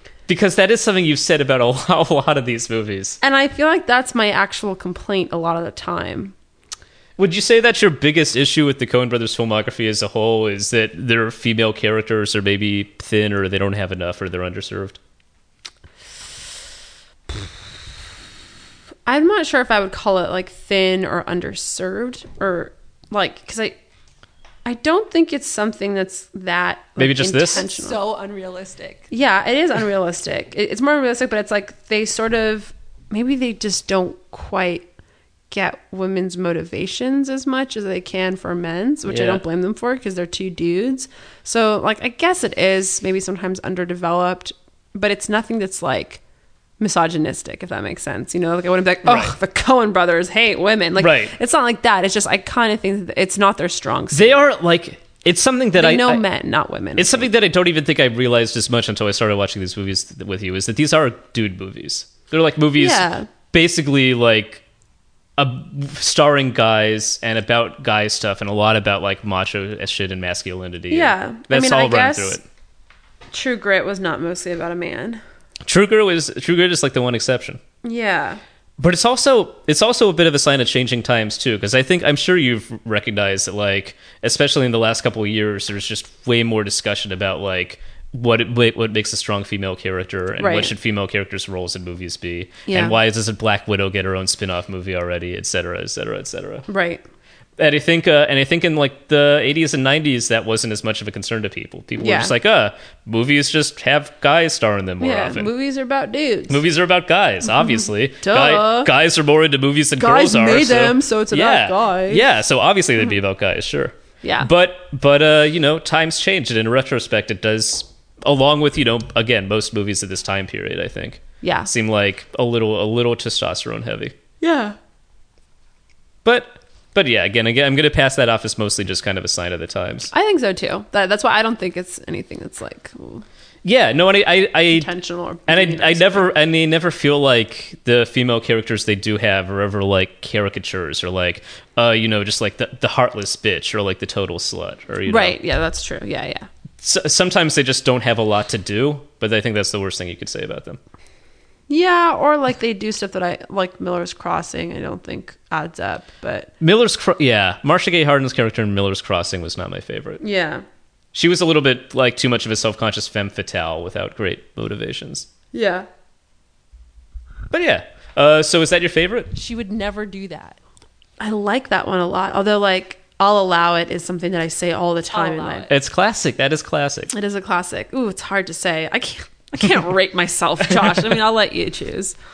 Because that is something you've said about a lot, a lot of these movies. And I feel like that's my actual complaint a lot of the time. Would you say that's your biggest issue with the Coen Brothers filmography as a whole? Is that their female characters are maybe thin, or they don't have enough, or they're underserved? I'm not sure if I would call it like thin or underserved or like because I I don't think it's something that's that like, Maybe just this? intentional. So unrealistic. Yeah, it is unrealistic. It- It's more realistic, but it's like they sort of maybe they just don't quite get women's motivations as much as they can for men's, which I Yeah. don't blame them for because they're two dudes. So like I guess it is maybe sometimes underdeveloped, but it's nothing that's like misogynistic if that makes sense. You know, like I wouldn't be like, "Oh, the Cohen brothers hate women." Like Right. it's not like that. It's just I kind of think that it's not their strong suit. They are like it's something that They I know I- men, not women. It's something that I don't even think I realized as much until I started watching these movies th- with you. Is that these are dude movies? They're like movies, Yeah. basically like a, starring guys and about guy stuff, and a lot about like macho shit and masculinity. Yeah. And I that's mean, all I run guess- through it. True Grit was not mostly about a man. True Grit is True Grit is like the one exception. Yeah. but it's also it's also a bit of a sign of changing times too because i think i'm sure you've recognized that like especially in the last couple of years there's just way more discussion about like what it, what makes a strong female character and Right. what should female characters roles in movies be Yeah. and why doesn't black widow get her own spin-off movie already et cetera et cetera et cetera Right. and i think uh, and i think in like the 80s and 90s that wasn't as much of a concern to people people Yeah. were just like uh movies just have guys star in them more yeah. often Movies are about dudes. Movies are about guys, obviously. Mm-hmm. Duh. Guy- guys are more into movies than Guys girls are. made so- them, so it's about yeah. guys. Mm-hmm. Yeah, so obviously they'd be about guys, sure. Yeah. But but uh, you know, times changed, and in retrospect, it does. Along with you know, again, most movies of this time period, I think, Yeah. seem like a little a little testosterone heavy. Yeah. But but yeah, again, again, I'm going to pass that off as mostly just kind of a sign of the times. I think so too. That, that's why I don't think it's anything that's like Yeah, no, and I I, I intentional or And I, I never, and they never feel like the female characters they do have are ever like caricatures or like, uh, you know, just like the, the heartless bitch or like the total slut or you know. right. Yeah, that's true. Yeah, yeah. S- sometimes they just don't have a lot to do, but I think that's the worst thing you could say about them. Yeah, or like they do stuff that I like Miller's Crossing, I don't think adds up, but Miller's, Cro- yeah, Marcia Gay Harden's character in Miller's Crossing was not my favorite. yeah. She was a little bit like too much of a self conscious femme fatale without great motivations. Yeah. But yeah, uh, so is that your favorite? She would never do that. I like that one a lot. Although like I'll allow it is something that I say all the time in Allow my It's classic. That is classic. It is a classic. Ooh, it's hard to say. I can't I can't rate myself, Josh. I mean, I'll let you choose.